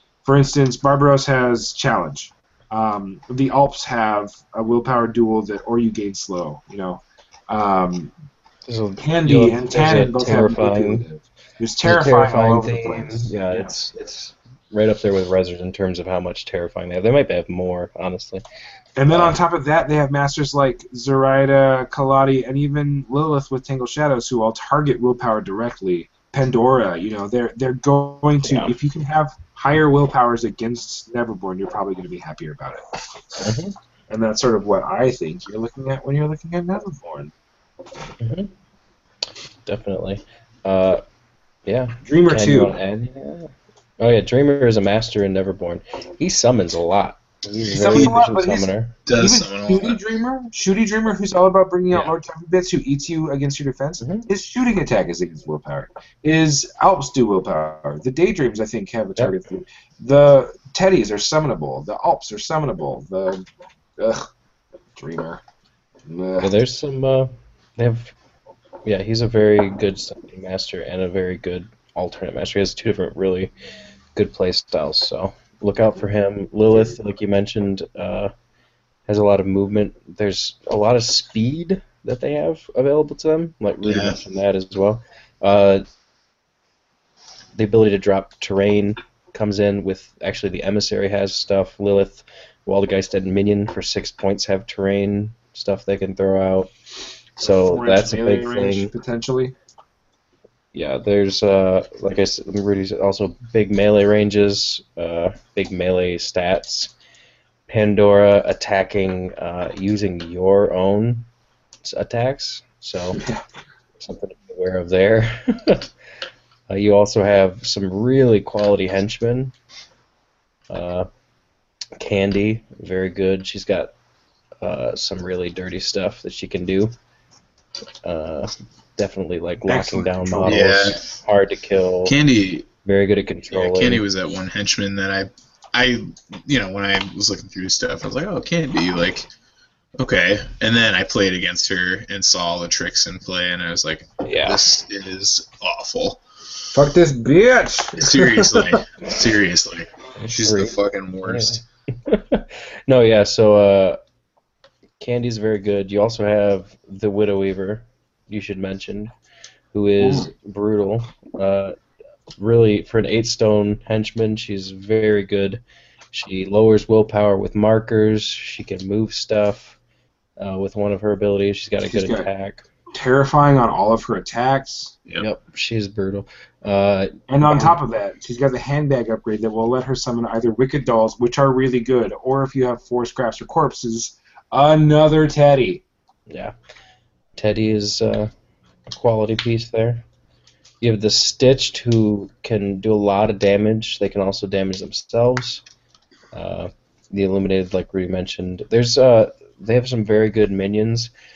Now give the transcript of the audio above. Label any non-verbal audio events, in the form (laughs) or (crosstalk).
For instance, Barbaros has challenge. Um, the Alps have a willpower duel that or you gain slow. You know, um, There's a, Handy you'll- and there's a Tannin both have terrifying- manipulative. There's there's a terrifying, all over theme. the place. Yeah, it's it's right up there with Rezzers in terms of how much terrifying they have. They might have more, honestly. And then on top of that, they have masters like Zoraida, Kaladi, and even Lilith with Tangled Shadows, who all target willpower directly. Pandora, you know, they're they're going to. Yeah. If you can have higher willpowers against Neverborn, you're probably going to be happier about it. Mhm. And that's sort of what I think you're looking at when you're looking at Neverborn. Definitely. Uh, yeah. Dreamer Ken, you two. wanna add anything? Oh yeah, Dreamer is a master in Neverborn. He summons a lot. He's He a summons very a lot, efficient but he's- summoner. Does Even someone all Shooty that? Dreamer, Shooty Dreamer, who's all about bringing out Yeah. Lord Tuffy Bits, who eats you against your defense, Mhm. his shooting attack is against willpower. His Alps do willpower. The Daydreams, I think, have a target. through. The Teddies are summonable. The Alps are summonable. The ugh, Dreamer. Well, Ugh. there's some. Uh, they have. Yeah, he's a very good summoning master and a very good alternate master. He has two different really good play styles. So look out for him. Lilith, like you mentioned, uh, has a lot of movement. There's a lot of speed that they have available to them. Like Rudy Yeah. mentioned that as well. Uh, the ability to drop terrain comes in with actually the emissary has stuff. Lilith, Waldegeist, and Minion for six points have terrain stuff they can throw out. So Four-inch that's a melee big range, thing. Potentially. Yeah, there's uh, like I said, Rudy's also big melee ranges, uh, big melee stats. Pandora attacking uh, using your own s- attacks, (laughs) so something to be aware of there. (laughs) uh, you also have some really quality henchmen. Uh, Candy, very good. She's got uh, some really dirty stuff that she can do. Uh, definitely like locking Excellent down control. models Yeah, hard to kill, Candy. very good at Yeah, controlling. Candy was that one henchman that I, I, you know, when I was looking through stuff, I was like, oh, Candy, like, okay. And then I played against her and saw all the tricks in play, and I was like, yeah, this is awful. Fuck this bitch. (laughs) Seriously, seriously, she's the Great. fucking worst. no, yeah. So uh, Candy's very good. You also have the Widow Weaver. You should mention, who is brutal. Uh, really, for an eight stone henchman, she's very good. She lowers willpower with markers. She can move stuff uh, with one of her abilities. She's got a She's good got- attack. Terrifying on all of her attacks. Yep. Yep, she's brutal. Uh, And on Wow. top of that, she's got the handbag upgrade that will let her summon either Wicked Dolls, which are really good, or if you have four scraps or corpses, another Teddy. Yeah. Teddy is uh, a quality piece there. You have the Stitched, who can do a lot of damage. They can also damage themselves. Uh, the Illuminated, like Rudy mentioned. There's uh, They have some very good minions.